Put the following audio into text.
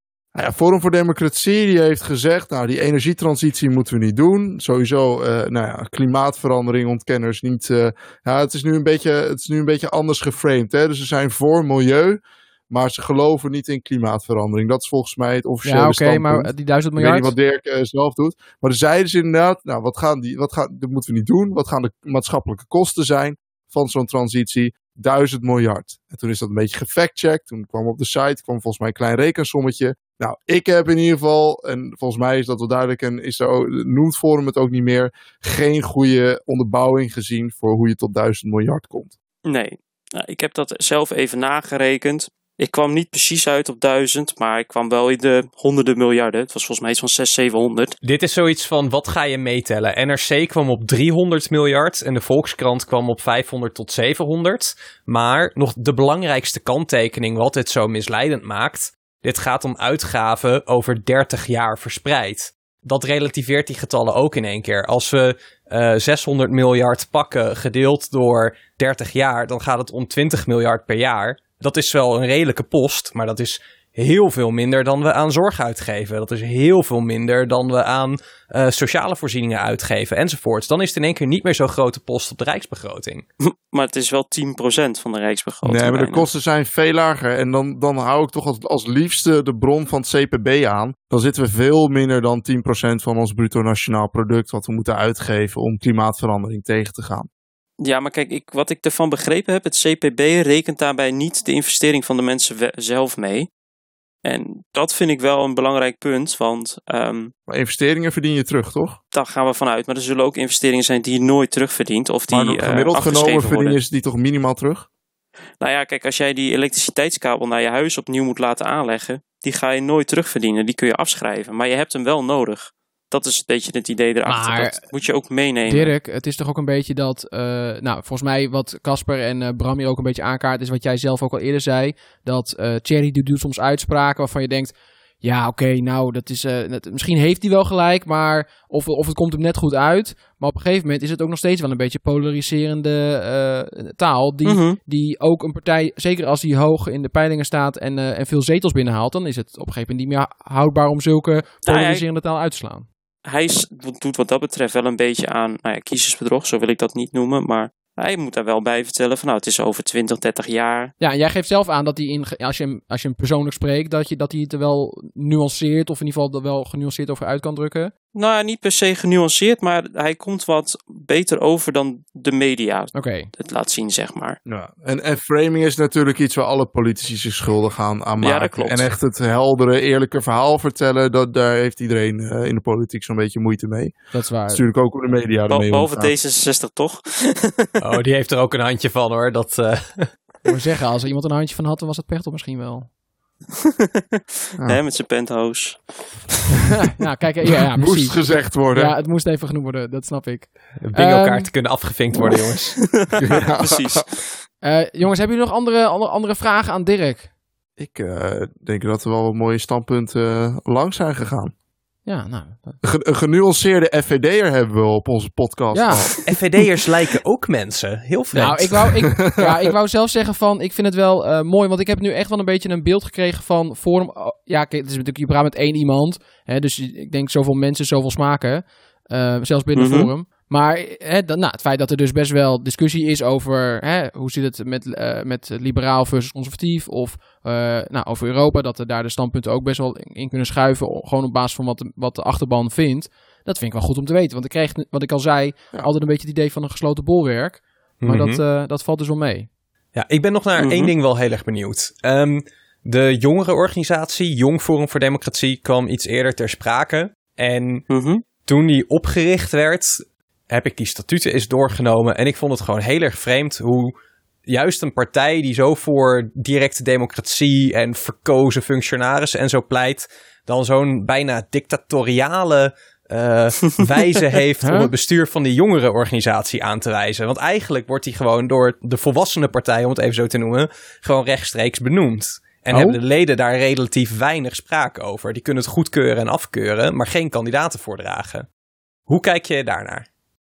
Nou ja, Forum voor Democratie die heeft gezegd, nou die energietransitie moeten we niet doen. Sowieso, eh, nou ja, klimaatverandering ontkenners niet. eh, ja, het is nu een beetje, het is nu een beetje anders geframed. Hè? Dus ze zijn voor milieu, maar ze geloven niet in klimaatverandering. Dat is volgens mij het officiële Ja, oké, maar die 1000 Ik weet niet miljard... wat Dirk eh, zelf doet. Maar zeiden ze inderdaad, nou wat gaan die, wat gaan, dat moeten we niet doen. Wat gaan de maatschappelijke kosten zijn van zo'n transitie? 1000 miljard. En toen is dat een beetje gefactcheckt. Toen kwam op de site, kwam volgens mij een klein rekensommetje. Nou, ik heb in ieder geval, en volgens mij is dat wel duidelijk, en is er ook, noemt Forum het ook niet meer, geen goede onderbouwing gezien voor hoe je tot 1000 miljard komt. nee. Nou, ik heb dat zelf even nagerekend. Ik kwam niet precies uit op 1000, maar ik kwam wel in de honderden miljarden. Het was volgens mij iets van 600, 700. Dit is zoiets van, wat ga je meetellen? NRC kwam op 300 miljard en de Volkskrant kwam op 500 tot 700. Maar nog de belangrijkste kanttekening wat dit zo misleidend maakt... dit gaat om uitgaven over 30 jaar verspreid. Dat relativeert die getallen ook in één keer. Als we eh 600 miljard pakken gedeeld door 30 jaar... dan gaat het om 20 miljard per jaar. Dat is wel een redelijke post, maar dat is heel veel minder dan we aan zorg uitgeven. Dat is heel veel minder dan we aan eh, sociale voorzieningen uitgeven enzovoorts. Dan is het in één keer niet meer zo'n grote post op de rijksbegroting. Maar het is wel 10% van de rijksbegroting. nee, maar de kosten zijn veel lager. En dan, dan hou ik toch als, als liefste de bron van het CPB aan. Dan zitten we veel minder dan 10% van ons bruto nationaal product wat we moeten uitgeven om klimaatverandering tegen te gaan. Ja, maar kijk, ik, wat ik ervan begrepen heb, het CPB rekent daarbij niet de investering van de mensen we- zelf mee. En dat vind ik wel een belangrijk punt, want ehm, Maar investeringen verdien je terug, toch? daar gaan we vanuit. Maar er zullen ook investeringen zijn die je nooit terugverdient of die maar eh, gemiddeld genomen verdien je die toch minimaal terug? Nou ja, kijk, als jij die elektriciteitskabel naar je huis opnieuw moet laten aanleggen, die ga je nooit terugverdienen. Die kun je afschrijven, maar je hebt hem wel nodig. Dat is een beetje het idee erachter. Maar- dat moet je ook meenemen. Dirk, het is toch ook een beetje dat, eh, nou, volgens mij wat Casper en eh, Bram hier ook een beetje aankaart, is wat jij zelf ook al eerder zei, dat eh Thierry die doet soms uitspraken waarvan je denkt, ja, oké, nou, dat is, dat- misschien heeft hij wel gelijk, maar of, of het komt hem net goed uit. Maar op een gegeven moment is het ook nog steeds wel een beetje polariserende taal, die, Mhm. die ook een partij, zeker als die hoog in de peilingen staat en, en veel zetels binnenhaalt, dan is het op een gegeven moment niet meer houdbaar om zulke polariserende taal uit te slaan. Hij doet wat dat betreft wel een beetje aan nou ja, kiezersbedrog, zo wil ik dat niet noemen. Maar hij moet daar wel bij vertellen van nou, het is over 20, 30 jaar. Ja, en jij geeft zelf aan dat hij, in, als, je hem, als je hem persoonlijk spreekt, dat, je, dat hij het er wel nuanceert, of in ieder geval er wel genuanceerd over uit kan drukken. Nou ja, niet per se genuanceerd, maar hij komt wat beter over dan de media Oké. het laat zien, zeg maar. Ja. En, en framing is natuurlijk iets waar alle politici zich schuldig aan, aan Ja, dat maken. klopt. En echt het heldere, eerlijke verhaal vertellen, dat, daar heeft iedereen eh, in de politiek zo'n beetje moeite mee. Dat is waar. Dat is natuurlijk ook hoe de media Behalve omgaan. D66 toch? Oh, die heeft er ook een handje van hoor. Dat, eh, Ik moet zeggen, als er iemand een handje van had, dan was het Pechtel misschien wel. Hè, met zijn penthouse. nou, kijk, ja, ja Moest precies. gezegd worden. Ja, het moest even genoemd worden, dat snap ik. bingo kaarten Ehm. kunnen afgevinkt worden, jongens. Ja. Precies. Eh, jongens, hebben jullie nog andere, andere, andere vragen aan Dirk? Ik eh, denk dat er wel wat mooie standpunten eh, lang zijn gegaan. Ja, nou. Een ge- Een genuanceerde FVD'er hebben we op onze podcast Ja. FVD'ers lijken ook mensen. Heel vreemd. Nou, ik wou, ik, ja, ik wou zelf zeggen van, ik vind het wel eh, mooi, want ik heb nu echt wel een beetje een beeld gekregen van Forum. oh, Ja, kijk, het is natuurlijk, je praat met één iemand, hè, dus ik denk zoveel mensen, zoveel smaken, eh, zelfs binnen Mhm. Forum. Maar hè, dan, nou, het feit dat er dus best wel discussie is over hè, hoe zit het met, eh, met liberaal versus conservatief of eh, nou, over Europa, dat er daar de standpunten ook best wel in kunnen schuiven, gewoon op basis van wat de, wat de achterban vindt. Dat vind ik wel goed om te weten, want ik kreeg, wat ik al zei, Ja. altijd een beetje het idee van een gesloten bolwerk. Maar Mhm. dat, eh, dat valt dus wel mee. Ja, ik ben nog naar Mhm. één ding wel heel erg benieuwd. Ehm, de jongerenorganisatie Jong Forum voor Democratie kwam iets eerder ter sprake. En Mhm. toen die opgericht werd, heb ik die statuten eens doorgenomen. En ik vond het gewoon heel erg vreemd hoe juist een partij die zo voor directe democratie en verkozen functionarissen en zo pleit, dan zo'n bijna dictatoriale eh, wijze heeft om het bestuur van die jongerenorganisatie aan te wijzen. Want eigenlijk wordt die gewoon door de volwassene partij, om het even zo te noemen, gewoon rechtstreeks benoemd. En Oh. hebben de leden daar relatief weinig sprake over. Die kunnen het goedkeuren en afkeuren, maar geen kandidaten voordragen. Hoe kijk je daarnaar?